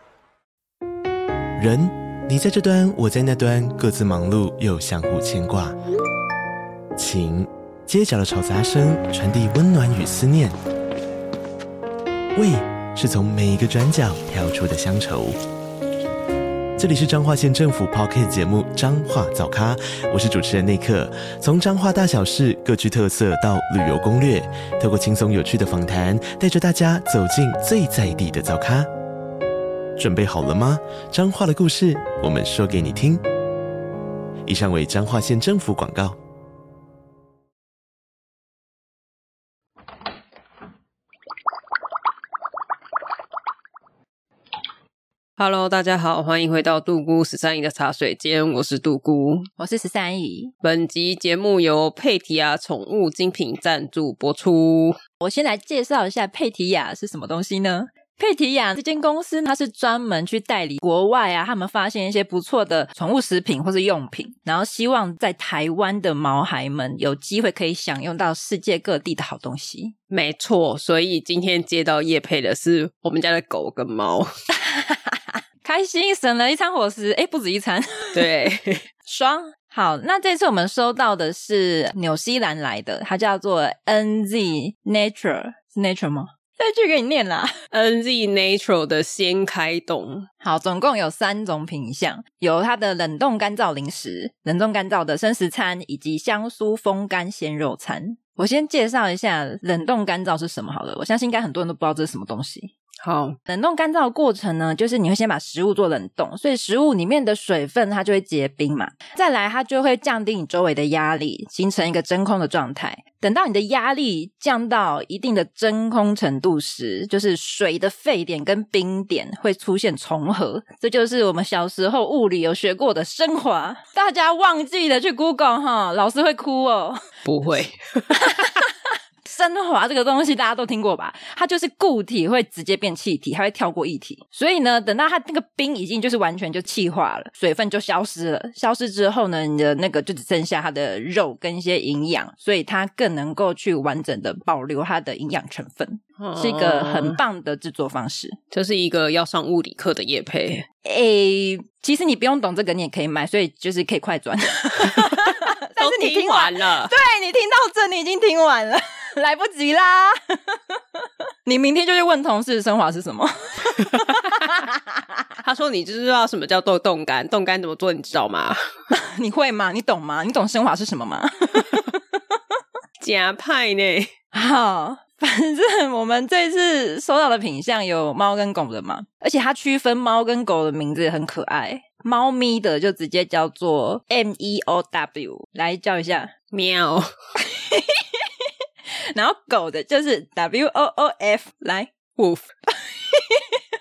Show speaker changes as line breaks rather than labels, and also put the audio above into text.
人，你在这端，我在那端，各自忙碌又相互牵挂。情，街角的吵杂声传递温暖与思念。味，是从每一个转角跳出的乡愁。这里是彰化县政府 p o c k t 节目《彰化早咖》，我是主持人内克。从彰化大小事各具特色到旅游攻略，透过轻松有趣的访谈，带着大家走进最在地的早咖。准备好了吗？彰化的故事，我们说给你听。以上为彰化县政府广告。
Hello，大家好，欢迎回到杜姑十三姨的茶水间，我是杜姑。
我是十三姨。
本集节目由佩提亚宠物精品赞助播出。
我先来介绍一下佩提亚是什么东西呢？佩提亚这间公司，它是专门去代理国外啊，他们发现一些不错的宠物食品或是用品，然后希望在台湾的毛孩们有机会可以享用到世界各地的好东西。
没错，所以今天接到叶配的是我们家的狗跟猫。
开心，省了一餐伙食，诶，不止一餐，
对，
爽。好，那这次我们收到的是纽西兰来的，它叫做 NZ Nature，是 Nature 吗？再去给你念啦。
NZ Natural 的先开动，
好，总共有三种品相，有它的冷冻干燥零食、冷冻干燥的生食餐，以及香酥风干鲜肉餐。我先介绍一下冷冻干燥是什么好了，我相信应该很多人都不知道这是什么东西。
好，
冷冻干燥的过程呢，就是你会先把食物做冷冻，所以食物里面的水分它就会结冰嘛，再来它就会降低你周围的压力，形成一个真空的状态。等到你的压力降到一定的真空程度时，就是水的沸点跟冰点会出现重合，这就是我们小时候物理有学过的升华。大家忘记了去 Google 哈，老师会哭哦。
不会，
升华这个东西大家都听过吧？它就是固体会直接变气体，它会跳过液体。所以呢，等到它那个冰已经就是完全就气化了，水分就消失了。消失之后呢，你的那个就只剩下它的肉跟一些营养，所以它更能够去完整的保留它的营养成分，是一个很
哦，
棒的制作方式。
就是一个要上物理课的叶配。
诶、其实你不用懂这个，你也可以买，所以就是可以快转。但
都
是你
听
听完
完 了，
对你听到这，你已经听完了， 来不及啦。 你明天就去问同事升华是什么？
他说你知道什么叫做冻干，冻干怎么做你知道吗？
你会吗？你懂吗？你懂升华是什么吗？
假派呢？
好，反正我们这次收到的品相有猫跟狗的嘛，而且它区分猫跟狗的名字也很可爱。猫咪的就直接叫做 M E O W，来叫一下。
喵，
然后狗的就是 W O O F，来，
Woof